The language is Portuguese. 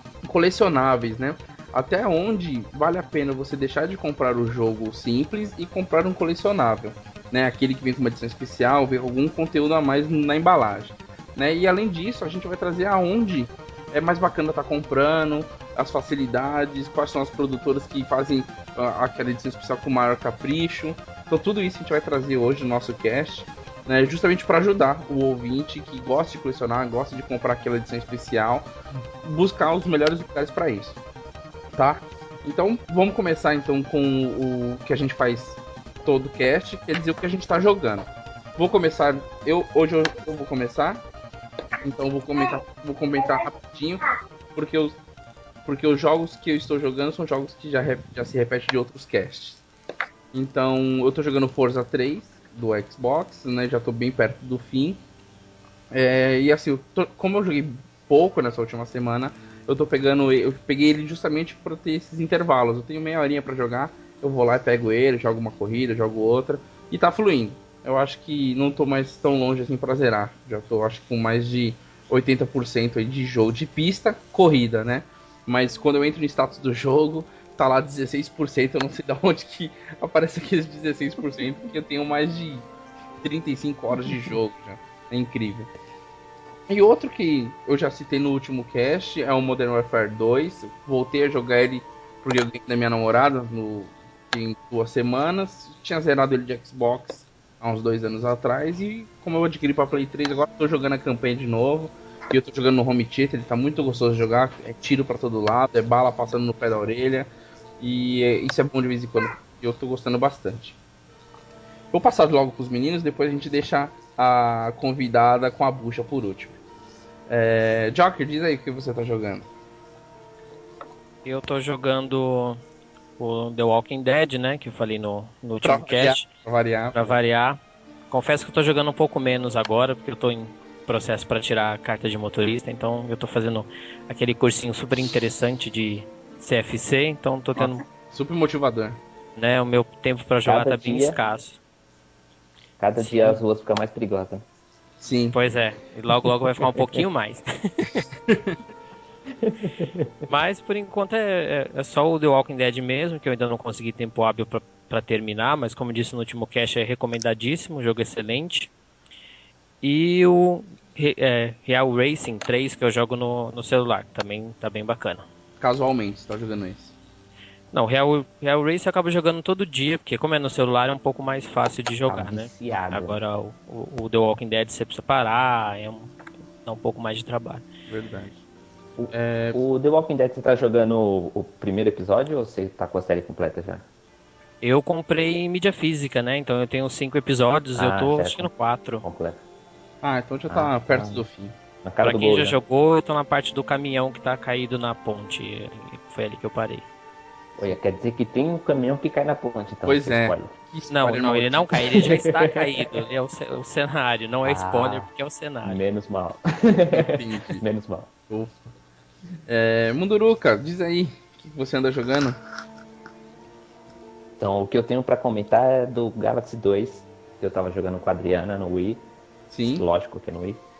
colecionáveis, né? Até onde vale a pena você deixar de comprar o jogo simples e comprar um colecionável, né? Aquele que vem com uma edição especial, vem com algum conteúdo a mais na embalagem, né? E além disso, a gente vai trazer aonde é mais bacana estar tá comprando, as facilidades, quais são as produtoras que fazem uh, aquela edição especial com maior capricho. Então tudo isso a gente vai trazer hoje no nosso cast, né, justamente para ajudar o ouvinte que gosta de colecionar, gosta de comprar aquela edição especial, buscar os melhores lugares para isso, tá? Então vamos começar então com o que a gente faz todo cast, quer dizer o que a gente está jogando. Vou começar, eu hoje eu, eu vou começar, então vou comentar, vou comentar rapidinho, porque eu porque os jogos que eu estou jogando são jogos que já, já se repetem de outros casts. Então, eu estou jogando Forza 3 do Xbox, né? Já estou bem perto do fim. É, e assim, eu tô, como eu joguei pouco nessa última semana, eu tô pegando, eu peguei ele justamente para ter esses intervalos. Eu tenho meia horinha para jogar, eu vou lá e pego ele, jogo uma corrida, jogo outra e tá fluindo. Eu acho que não tô mais tão longe assim para zerar. Já tô acho que com mais de 80% aí de jogo de pista, corrida, né? mas quando eu entro no status do jogo, tá lá 16%, eu não sei de onde que aparece aqueles 16%, porque eu tenho mais de 35 horas de jogo já. É incrível. E outro que eu já citei no último cast é o Modern Warfare 2. Voltei a jogar ele pro videogame da minha namorada no, em duas semanas. Tinha zerado ele de Xbox há uns dois anos atrás. E como eu adquiri pra Play 3, agora tô jogando a campanha de novo. E eu tô jogando no home theater, ele tá muito gostoso de jogar. É tiro para todo lado, é bala passando no pé da orelha. E é, isso é bom de vez em quando. Eu tô gostando bastante. Vou passar logo pros meninos, depois a gente deixa a convidada com a bucha por último. É, Joker, diz aí o que você tá jogando. Eu tô jogando o The Walking Dead, né? Que eu falei no, no último pra cast. Variar, pra variar. Pra variar. Confesso que eu tô jogando um pouco menos agora, porque eu tô em processo para tirar a carta de motorista, então eu tô fazendo aquele cursinho super interessante de CFC, então tô tendo. Super motivador. Né, o meu tempo para jogar Cada tá bem dia... escasso. Cada Sim. dia as ruas ficam mais perigosas. Sim. Pois é, e logo logo vai ficar um pouquinho mais. Mas por enquanto é, é, é, só o The Walking Dead mesmo, que eu ainda não consegui tempo hábil para terminar, mas como disse no último cast, é recomendadíssimo, jogo excelente. E o é, Real Racing 3 que eu jogo no, no celular, também tá bem bacana. Casualmente, você tá jogando esse? Não, Real, Real Race eu acabo jogando todo dia, porque como é no celular é um pouco mais fácil de jogar, Tá né? Agora o, o- The Walking Dead você precisa parar, é um, dá um pouco mais de trabalho. Verdade. O- É, O The Walking Dead, você tá jogando o, o primeiro episódio ou você tá com a série completa já? Eu comprei em mídia física, né? Então eu tenho cinco episódios, eu Ah, tô certo. assistindo quatro. Completa. Ah, então já tá Ah, perto tá. do fim. Na cara Pra do quem gol. já já. jogou, eu tô na parte do caminhão que tá caído na ponte. Foi ali que eu parei. Olha, quer dizer que tem um caminhão que cai na ponte, então. Pois é. Não, não, ele não cai, ele já está caído. Ele é o, o cenário, não é Ah. spoiler, porque é o cenário. Menos mal. Menos mal. Ufa. É, Munduruca, diz aí o que você anda jogando. Então, o que eu tenho pra comentar é do Galaxy 2, que eu tava jogando com a Adriana no Wii. Sim. Lógico que é no Wii.